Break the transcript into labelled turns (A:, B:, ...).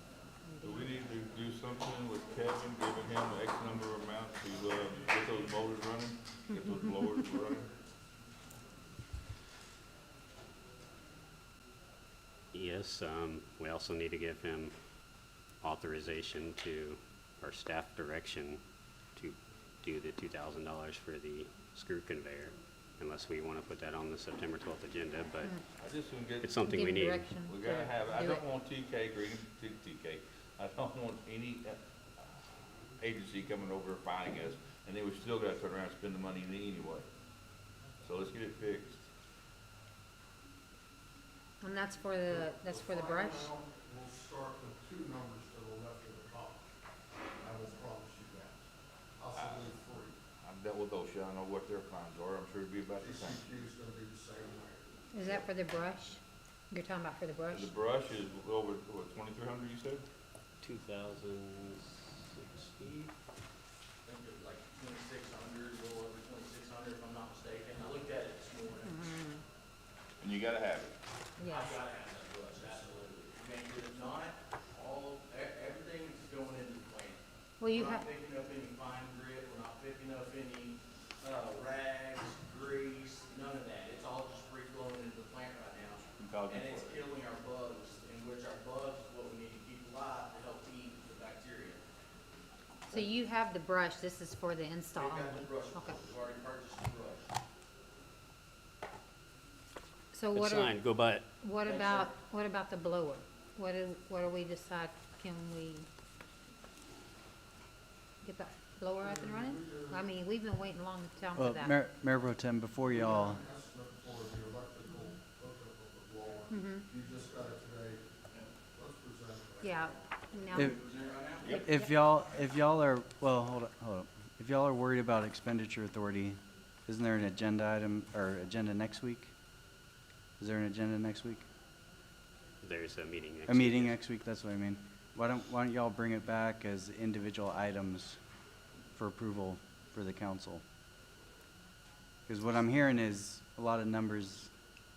A: Do we need to do something with Kevin, giving him X number of amount to, uh, get those motors running, get those blowers running?
B: Yes, um, we also need to give him authorization to, or staff direction to do the two thousand dollars for the screw conveyor. Unless we wanna put that on the September twelfth agenda, but
A: I just don't get.
B: it's something we
C: Give
B: need.
C: direction
A: We
C: to
A: gotta have, I
C: do
A: don't
C: it.
A: want TK Green, T- TK, I don't want any uh, agency coming over and finding us, and then we still gotta turn around and spend the money anyway. So let's get it fixed.
C: And that's for the, Uh, that's for the brush?
D: We'll start with two numbers to the left of the column. I will promise you that. Possibly three.
A: I've dealt with OSHA, I know what their fines are, I'm sure it'd be about the same.
D: DCQ is gonna be the same way.
C: Is that for the brush? You're talking about for the brush?
A: The brush is over, what, twenty-three hundred, you said?
B: Two thousand sixty?
E: I think it was like twenty-six hundred, a little over twenty-six hundred, if I'm not mistaken. I looked at it this morning.
A: And you gotta have
C: Mm-hmm,
A: it.
C: Yes.
E: I've gotta have that brush, absolutely. I mean, 'cause if not, all, e- everything is going into the plant.
C: Well, you
E: We're
C: have,
E: not picking up any fine grit, we're not picking up any, uh, rags, grease, none of that. It's all just free flowing into the plant right now.
A: I'm talking
E: And it's
A: for it.
E: killing our bugs, in which our bugs is what we need to keep alive to help feed the bacteria.
C: so you have the brush, this is for the install
E: We've
C: only?
E: got the brush,
C: Okay.
E: we've already purchased the brush.
C: So
B: Good
C: what are,
B: sign, go buy it.
C: what
E: Thanks,
C: about,
E: sir.
C: what about the blower? What do, what do we decide, can we get that blower up and running? I mean, we've been waiting a long time for
F: Well,
C: that.
F: Mayor, Mayor Pro Tem, before y'all,
D: estimate for the electrical hookup of the blower. You just got it today. Let's present it.
C: Yeah, now,
F: if, if y'all, if y'all are, well, hold up, hold up. If y'all are worried about expenditure authority, isn't there an agenda item, or agenda next week? Is there an agenda next week?
B: There's a meeting next week.
F: A meeting next week, that's what I mean. Why don't, why don't y'all bring it back as individual items for approval for the council? Because what I'm hearing is a lot of numbers